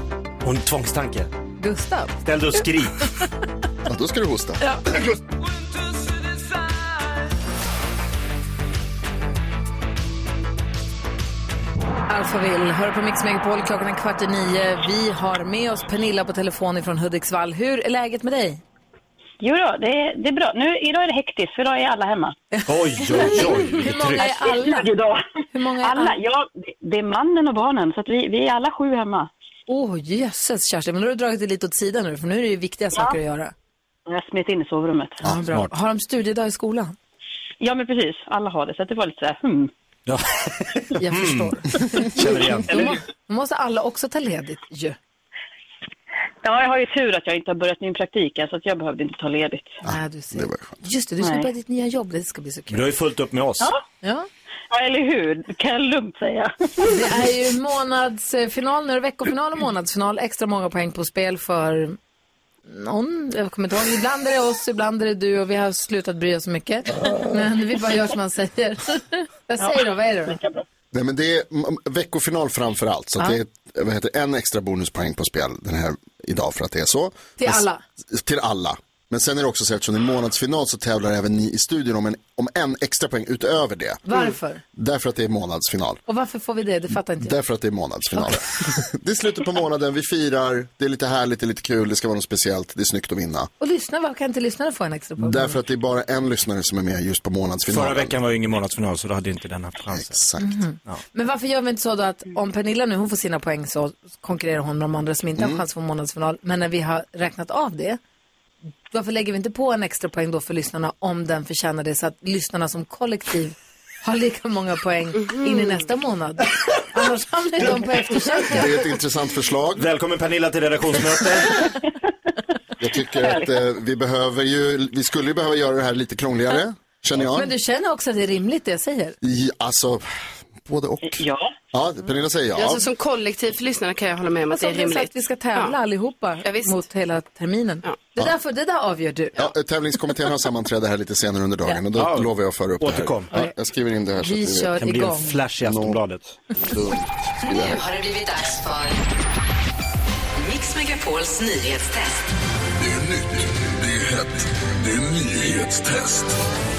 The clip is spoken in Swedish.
Hon tvångstanke. Gustav. Ställ dig och skrik. ja, då ska du hosta. Ja. Alphaville, hör på Mix Megapol, klockan är kvart i nio. Vi har med oss Pernilla på telefon från Hudiksvall. Hur är läget med dig? Jo då, det, är- det är bra. Nu, idag är det hektiskt, för idag är alla hemma. Oj, oj, oj. Hur många är alla? Idag. Hur många är alla? Ja, det- det är mannen och barnen, så att vi, vi är alla sju hemma. Åh, jösses Kerstin, men nu har du dragit det lite åt sidan nu, för nu är det ju viktiga saker att göra. Jag har smet in i sovrummet. Ja, bra. Har de studiedag i skolan? Ja, men precis. Alla har det, så att det var lite så här, hmm. Ja. Jag förstår. Känner igen. Då må- då måste alla också ta ledigt ju. Ja, jag har ju tur att jag inte har börjat min praktik, än, så att jag behövde inte ta ledigt. Nej, du ser. Just det, du ska Nej. börja ditt nya jobb, det ska bli så kul. Du har ju fullt upp med oss. Ja. Ja. eller hur? Det kan jag lugnt säga. Det är ju månadsfinal, nu är det veckofinal och månadsfinal. Extra många poäng på spel för någon. Jag kommer inte ihåg. Ibland är det oss, ibland är det du och vi har slutat bry oss så mycket. Men vi bara gör som man säger. Vad säger du? Vad är det då? Nej, men det är mm, veckofinal framför allt. Så att Ja. det är vad heter, det, en extra bonuspoäng på spel den här idag för att det är så. Till Men s- alla. Till alla. Men sen är det också så att eftersom det är månadsfinal så tävlar även ni i studion om en, om en extra poäng utöver det. Mm. Varför? Därför att det är månadsfinal. Och varför får vi det? Det fattar inte jag. Därför att det är månadsfinal. det är slutet på månaden, vi firar, det är lite härligt, det är lite kul, det ska vara något speciellt, det är snyggt att vinna. Och lyssna, varför kan inte lyssnarna få en extra poäng? Därför att det är bara en lyssnare som är med just på månadsfinalen. Förra veckan var ju ingen månadsfinal så då hade inte den haft chansen. Exakt. Mhm. Ja. Men varför gör vi inte så då att om Pernilla nu hon får sina poäng så konkurrerar hon med de andra som Mm. inte har chans på månadsfinal. Men när vi har räknat av det, varför lägger vi inte på en extra poäng då för lyssnarna om den förtjänar det så att lyssnarna som kollektiv har lika många poäng in i nästa månad. Annars hamnar ju de på efterkälken. Det är ett intressant förslag. Välkommen Pernilla till redaktionsmötet. Jag tycker att eh, vi behöver ju, vi skulle ju behöva göra det här lite krångligare, känner jag. Men du känner också att det är rimligt det jag säger? I, alltså, både och. Ja. Ja, Pernilla säger ja. Alltså, som kollektiv för lyssnarna kan jag hålla med om att Alltså, det är om vi har sagt rimligt. att vi ska tävla Ja. allihopa mot hela terminen. Det, där får, det där avgör du. Ja, eh, tävlingskommittén har sammanträde här lite senare under dagen och då Ja. lovar jag att föra upp Återkom. det här. Ja, jag skriver in det här så Vi att kör Kan bli en igång. flash i Aftonbladet. Nu har det blivit dags för Mix Megapols nyhetstest. Det är nytt, det är hett, det är nyhetstest.